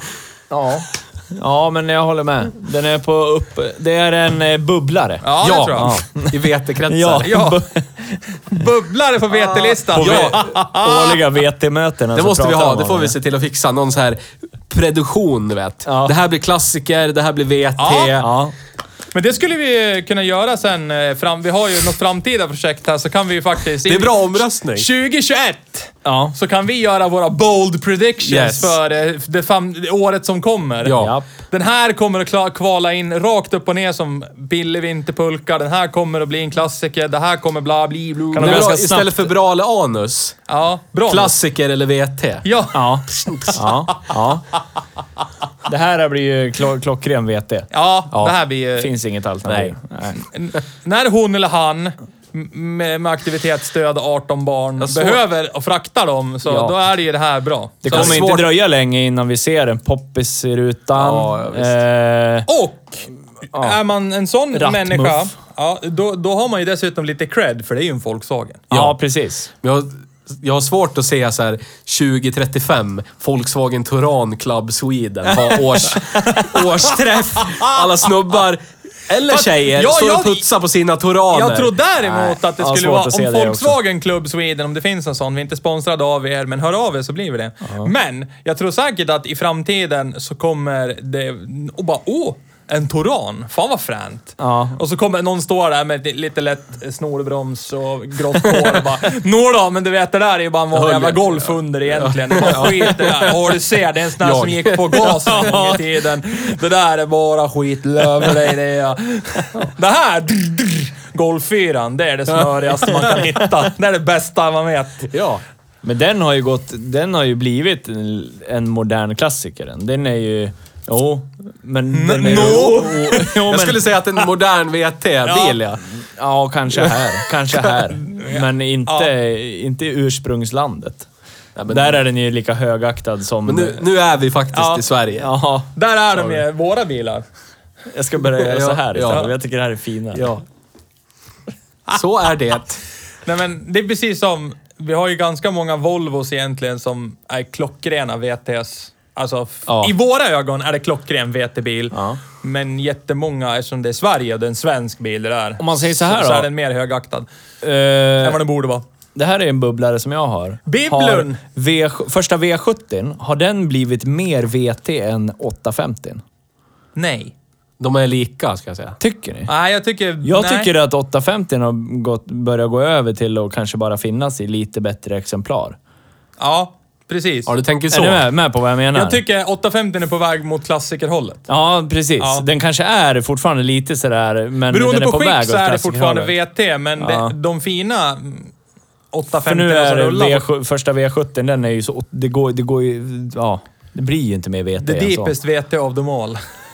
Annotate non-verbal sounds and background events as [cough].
Ja. Ja, men jag håller med. Den är på upp... Det är en eh, bubblare. Ja, det tror jag. I vetekretsar. Ja. [laughs] Alltså, Ja. Bubblare på vetelistan. Ja. Ja. Årliga VT-mötena. Det så måste vi pratar ha. man Det får om vi se till att fixa. Någon så här produktion, du vet. Ja. Det här blir klassiker, det här blir VT. Ja. Men det skulle vi kunna göra sen. eh, Fram, vi har ju något framtida projekt här så kan vi ju faktiskt... Det är bra omröstning. 2021 Ja. så kan vi göra våra bold predictions Yes. för eh, det, fram, det året som kommer. Ja. Japp. Den här kommer att kla- kvala in rakt upp och ner som billig vinterpulka. Den här kommer att bli en klassiker. Det här kommer bla bli blu. Kan Det de är ganska bra, snabbt- istället för bra eller anus. Ja, bra. Klassiker eller VT. Ja. Ja. Ja. ja. Det här blir ju klo- klockren VT. Ja, det här blir ju... Finns inget alternativ. Nej. N- när hon eller han m- med, med aktivitetsstöd 18 barn behöver och frakta dem, så Ja. då är det ju det här bra. Det så, kommer svårt- inte dröja länge innan vi ser en poppis i rutan. Ja, ja, visst. eh, och är man en sån Rattmuff. människa, ja, då, då har man ju dessutom lite cred, för det är ju en Volkswagen. ja, precis. Men Jag, jag har svårt att se så här 2035, Volkswagen Touran Club Sweden ha års, årsträff. Alla snubbar, eller tjejer, ja, står jag- och putsar på sina Touraner. Jag tror däremot att det jag har skulle svårt vara att se om det Volkswagen Club Sweden, om det finns en sån. Vi är inte sponsrade av er, men hör av er så blir vi det. Men jag tror säkert att i framtiden så kommer det... Och bara åh! En Toran. Fan vad fränt. Ja. Och så kommer någon stå där med lite lätt snorbroms och grått hår och bara Nå då, men du vet det där är ju bara en vanlig jävla golf under egentligen. Det är bara skit det där. Ja, du ser, det är en sån där som gick på gas en gång i tiden. Det där är bara skit. Löv dig det. [laughs] ja. Det här, golffyran, det är det snörigaste man kan hitta. Det är det bästa man vet. Ja. Men den har ju gått... Den har ju blivit en, en modern klassiker. den. Den är ju... Jo, men... den är, no. jo, jo, men, Jag skulle säga att en [laughs] modern VT-bil, ja. Ja, kanske här. Kanske [laughs] här. Men inte, inte i ursprungslandet. men- Där är den ju lika högaktad som... Men nu, nu är vi faktiskt Ja. i Sverige. Ja, Där är de ju, våra bilar. jag ska börja göra så här Ja, istället. ja. Jag tycker det här är finare. Ja. Så är det. Nej men det är precis som, vi har ju ganska många Volvos egentligen som är klockrena VTS. Alltså, f- Ja. i våra ögon är det klockren VT-bil. Ja. Men jättemånga, eftersom det är Sverige och det är en svensk bil det där. Om man säger så här så, då. är den mer högaktad. Eh, Än vad den borde vara. Det här är en bubblare som jag har. Bibblun! Har V, första V70, har den blivit mer VT än 850? Nej. De är lika, ska jag säga. Tycker ni? Nej, jag tycker... Jag nej. tycker att 850 har gått, börjat gå över till att kanske bara finnas i lite bättre exemplar. Ja, precis. Ja, du tänker Är så. ni med, med på vad jag menar? Jag tycker 850 är på väg mot klassikerhållet. Ja, precis. Ja. Den kanske är fortfarande lite sådär, men Beroende den på, är på, väg skick så åt är det klassikerhållet. fortfarande VT, men Ja. det, de fina mm, För 850 nu är som det rullar. på- V7, första V70, den är ju så... Det går, det går ju... Ja, det blir ju inte mer VT The än så. deepest VT of them all.